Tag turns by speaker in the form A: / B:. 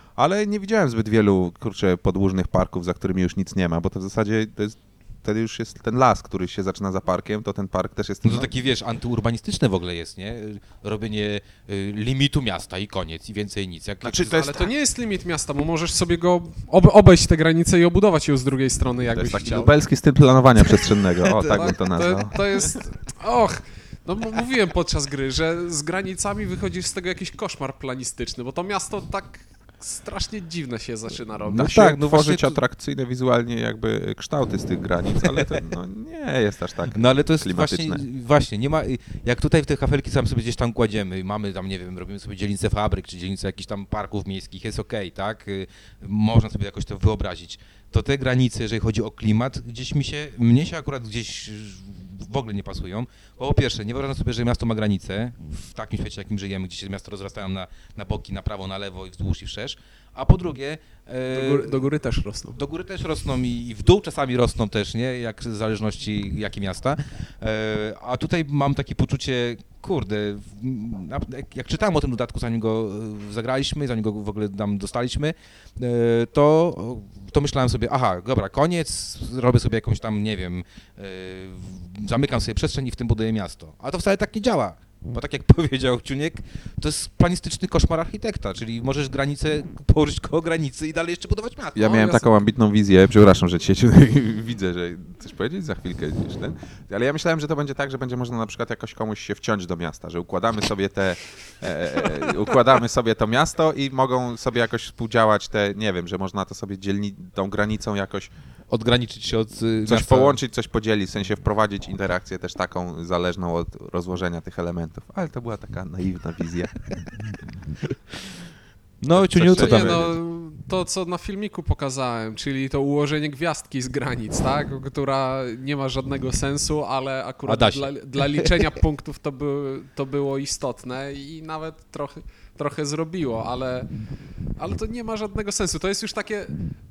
A: Ale nie widziałem zbyt wielu, kurczę, podłużnych parków, za którymi już nic nie ma, bo to w zasadzie to jest, wtedy już jest ten las, który się zaczyna za parkiem, to ten park też jest...
B: No to taki, wiesz, antyurbanistyczne w ogóle jest, nie? Robienie y, limitu miasta i koniec, i więcej nic. Jak,
A: Znaczy, to jest
C: Ale to nie jest limit miasta, bo możesz sobie go ob obejść te granice i obudować ją z drugiej strony,
A: To
C: jakbyś
A: jest taki
C: chciał.
A: lubelski styl planowania przestrzennego, o tak bym to
C: To,
A: nazwał.
C: to jest. Och! No mówiłem podczas gry, że z granicami wychodzisz z tego jakiś koszmar planistyczny, bo to miasto tak strasznie dziwne się zaczyna robić.
A: Da
B: No
A: się
B: tak, no
A: tworzyć
B: właśnie to-
A: atrakcyjne wizualnie jakby kształty z tych granic, ale to no, nie jest aż tak
B: No ale to jest
A: klimatyczne.
B: właśnie, właśnie, nie ma, jak tutaj w te kafelki sam sobie gdzieś tam kładziemy, mamy tam, nie wiem, robimy sobie dzielnicę fabryk, czy dzielnicę jakichś tam parków miejskich, jest okej, tak? Y, Można sobie jakoś to wyobrazić. To te granice, jeżeli chodzi o klimat, gdzieś mi się, mnie się akurat gdzieś w ogóle nie pasują. Bo po pierwsze, nie wyobrażam sobie, że miasto ma granice, w takim świecie, jakim żyjemy, gdzie się miasto rozrastają na, na boki, na prawo, na lewo i wzdłuż i wszerz. A po drugie... e,
C: Do góry, do góry też rosną.
B: do góry też rosną i i w dół czasami rosną też, nie? Jak w zależności jakie miasta. E, a tutaj mam takie poczucie, kurde, jak, czytałem o tym dodatku, zanim go e, zagraliśmy, zanim go w ogóle nam dostaliśmy, e, to, to myślałem sobie, aha, dobra, koniec, robię sobie jakąś tam, nie wiem, e, zamykam sobie przestrzeń i w tym buduję miasto. A to wcale tak nie działa. Bo tak jak powiedział Ciuniek, to jest planistyczny koszmar architekta, czyli możesz granicę położyć koło granicy i dalej jeszcze budować miasto.
A: Ja
C: No,
A: miałem taką ambitną wizję, przepraszam, że cię widzę, że coś powiedzieć za chwilkę już ten, ale ja myślałem, że to będzie tak, że będzie można na przykład jakoś komuś się wciąć do miasta, że układamy sobie te, e, e, układamy sobie to miasto i mogą sobie jakoś współdziałać te, nie wiem, że można to sobie dzielni, tą granicą jakoś
B: odgraniczyć się od y,
A: coś
B: miasta.
A: połączyć, coś podzielić, w sensie wprowadzić interakcję też taką zależną od rozłożenia tych elementów, ale to była taka naiwna wizja.
B: No, Ciuniu, co tam?
C: Nie, no, to, co na filmiku pokazałem, czyli to ułożenie gwiazdki z granic, tak? Która nie ma żadnego sensu, ale akurat dla, dla liczenia punktów to, by, to było istotne i nawet trochę, trochę zrobiło, ale, ale to nie ma żadnego sensu. To jest już takie.